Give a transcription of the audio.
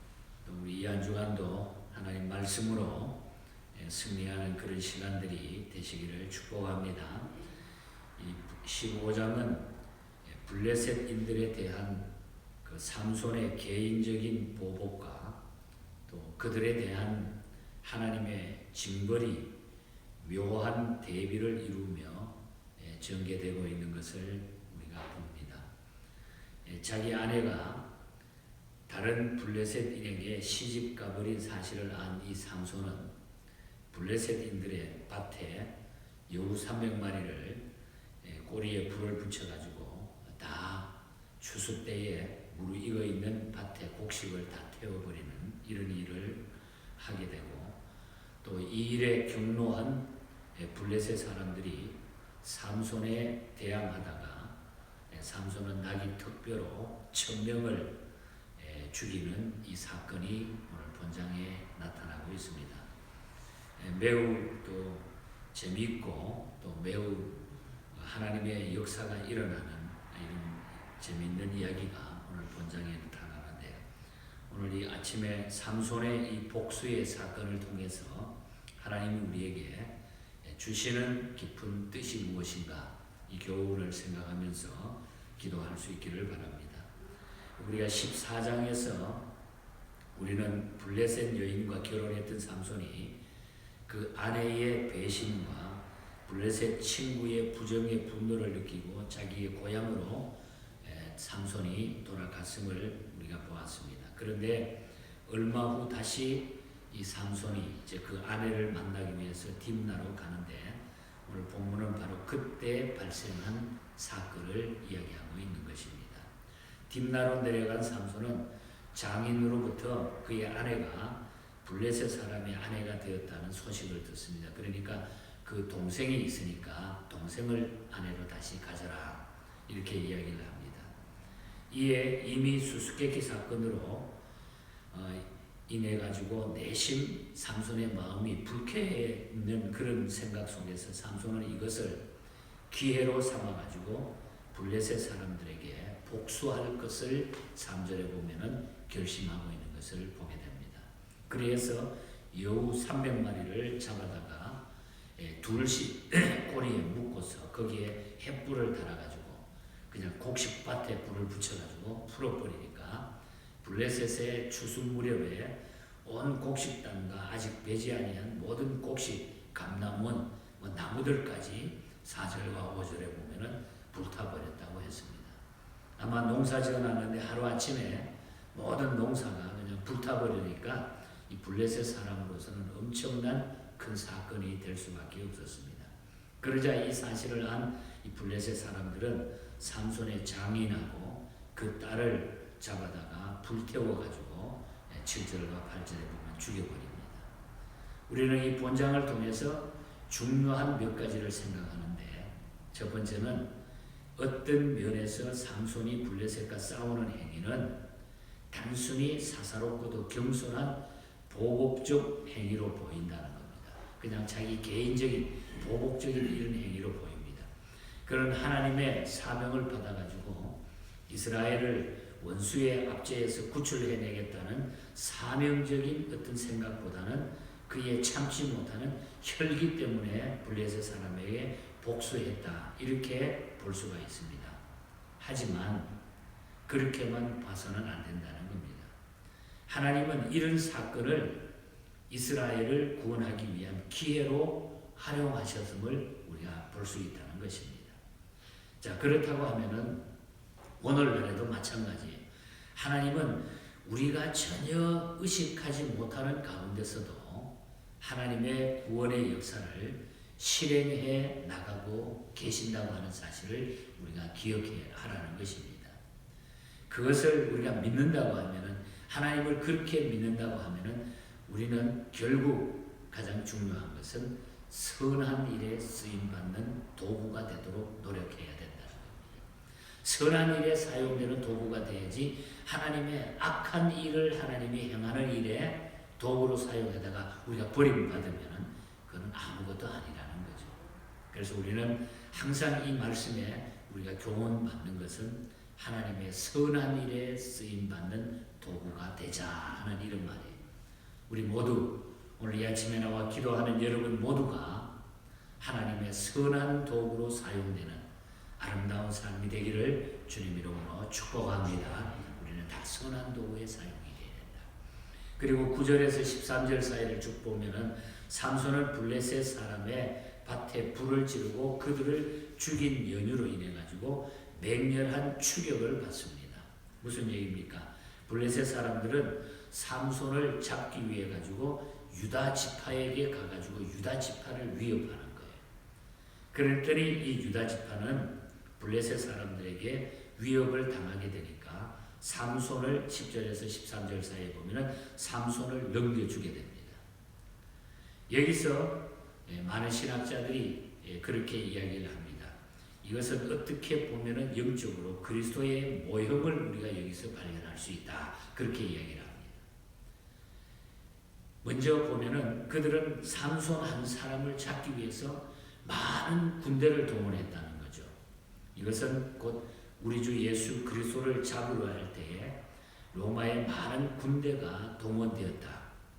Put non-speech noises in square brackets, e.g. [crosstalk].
또 우리 이한 주간도 하나님 말씀으로 예, 승리하는 그런 시간들이 되시기를 축복합니다. 이 15장은 예, 블레셋인들에 대한 그 삼손의 개인적인 보복과 또 그들에 대한 하나님의 징벌이 묘한 대비를 이루며 예, 전개되고 있는 것을 우리가 봅니다. 예, 자기 아내가 다른 블레셋 인에게 시집 가버린 사실을 안이 삼손은 블레셋인들의 밭에 여우 300마리를 예, 꼬리에 불을 붙여가지고 다 추수 때에 무르익어 있는 밭에 곡식을 다 태워버리는 이런 일을 하게 되고 또 이 일에 경로한 예, 블레셋 사람들이 삼손에 대항하다가 예, 삼손은 나기 특별로 천명을 예, 죽이는 이 사건이 오늘 본장에 나타나고 있습니다. 예, 매우 또 재미있고 또 매우 하나님의 역사가 일어나는 이런 재미있는 이야기가 오늘 본장에 나타나는데 오늘 이 아침에 삼손의 이 복수의 사건을 통해서 하나님이 우리에게 주시는 깊은 뜻이 무엇인가 이 교훈을 생각하면서 기도할 수 있기를 바랍니다. 우리가 14장에서 우리는 블레셋 여인과 결혼했던 삼손이 그 아내의 배신과 블레셋 친구의 부정의 분노를 느끼고 자기의 고향으로 에, 삼손이 돌아갔음을 우리가 보았습니다. 그런데 얼마 후 다시 이 삼손이 이제 그 아내를 만나기 위해서 딥나로 가는데 오늘 본문은 바로 그때 발생한 사건을 이야기하고 있는 것입니다. 딥나로 내려간 삼손은 장인으로부터 그의 아내가 블레셋 사람의 아내가 되었다는 소식을 듣습니다. 그러니까 그 동생이 있으니까 동생을 아내로 다시 가져라 이렇게 이야기를 합니다. 이에 이미 수수께끼 사건으로 어, 인해 가지고 내심 삼손의 마음이 불쾌했는 그런 생각 속에서 삼손은 이것을 기회로 삼아 가지고 블레셋 사람들에게 복수할 것을 3절에 보면은 결심하고 있는 것을 보게 됩니다. 그래서 여우 300마리를 잡아다가 예, 둘씩 [clears throat] 꼬리에 묶어서 거기에 햇불을 달아가지고 그냥 곡식밭에 불을 붙여가지고 풀어버리니까 블레셋의 추수 무렵에 온 곡식단과 아직 배지 아니한 모든 곡식, 감나무원, 뭐 나무들까지 4절과 5절에 보면은 불타버렸다고 했습니다. 아마 농사 지어놨는데 하루아침에 모든 농사가 그냥 불타버리니까 이 블레셋 사람으로서는 엄청난 큰 사건이 될 수밖에 없었습니다. 그러자 이 사실을 안 이 블레셋 사람들은 삼손의 장인하고 그 딸을 잡아다가 불태워가지고 7절과 8절에 보면 죽여버립니다. 우리는 이 본장을 통해서 중요한 몇 가지를 생각하는데 첫 번째는 어떤 면에서 삼손이 블레셋과 싸우는 행위는 단순히 사사롭고도 겸손한 보복적 행위로 보인다는 겁니다. 그냥 자기 개인적인 보복적인 이런 행위로 보입니다. 그런 하나님의 사명을 받아가지고 이스라엘을 원수의 압제에서 구출해내겠다는 사명적인 어떤 생각보다는 그의 참지 못하는 혈기 때문에 블레셋 사람에게 복수했다 이렇게 볼 수가 있습니다. 하지만 그렇게만 봐서는 안 된다는 겁니다. 하나님은 이런 사건을 이스라엘을 구원하기 위한 기회로 활용하셨음을 우리가 볼 수 있다는 것입니다. 자 그렇다고 하면은 오늘날에도 마찬가지예요. 하나님은 우리가 전혀 의식하지 못하는 가운데서도 하나님의 구원의 역사를 실행해 나가고 계신다고 하는 사실을 우리가 기억해 하라는 것입니다. 그것을 우리가 믿는다고 하면은 하나님을 그렇게 믿는다고 하면은 우리는 결국 가장 중요한 것은 선한 일에 쓰임 받는 도구가 되도록 노력해야 된다는 겁니다. 선한 일에 사용되는 도구가 돼야지 하나님의 악한 일을 하나님이 행하는 일에 도구로 사용하다가 우리가 버림받으면 그건 아무것도 아니라는 거죠. 그래서 우리는 항상 이 말씀에 우리가 교훈 받는 것은 하나님의 선한 일에 쓰임 받는 도구가 되자 하는 이런 말이에요. 우리 모두 오늘 이 아침에 나와 기도하는 여러분 모두가 하나님의 선한 도구로 사용되는 아름다운 삶이 되기를 주님 이름으로 축복합니다. 우리는 다 선한 도구에 사용이 되어야 된다. 그리고 9절에서 13절 사이를 쭉 보면은 삼손은 블레셋 사람의 밭에 불을 지르고 그들을 죽인 연유로 인해 가지고 맹렬한 추격을 받습니다. 무슨 얘기입니까? 블레셋 사람들은 삼손을 잡기 위해 가지고 유다 지파에게 가가지고 유다 지파를 위협하는 거예요. 그랬더니 이 유다 지파는 블레셋 사람들에게 위협을 당하게 되니까 삼손을 10절에서 13절 사이에 보면은 삼손을 넘겨주게 됩니다. 여기서 예, 많은 신학자들이 예, 그렇게 이야기를 합니다. 이것은 어떻게 보면은 영적으로 그리스도의 모형을 우리가 여기서 발견할 수 있다. 그렇게 이야기를 합니다. 먼저 보면은 그들은 삼손 한 사람을 잡기 위해서 많은 군대를 동원했다는 거죠. 이것은 곧 우리 주 예수 그리스도를 잡으러 할 때에 로마의 많은 군대가 동원되었다.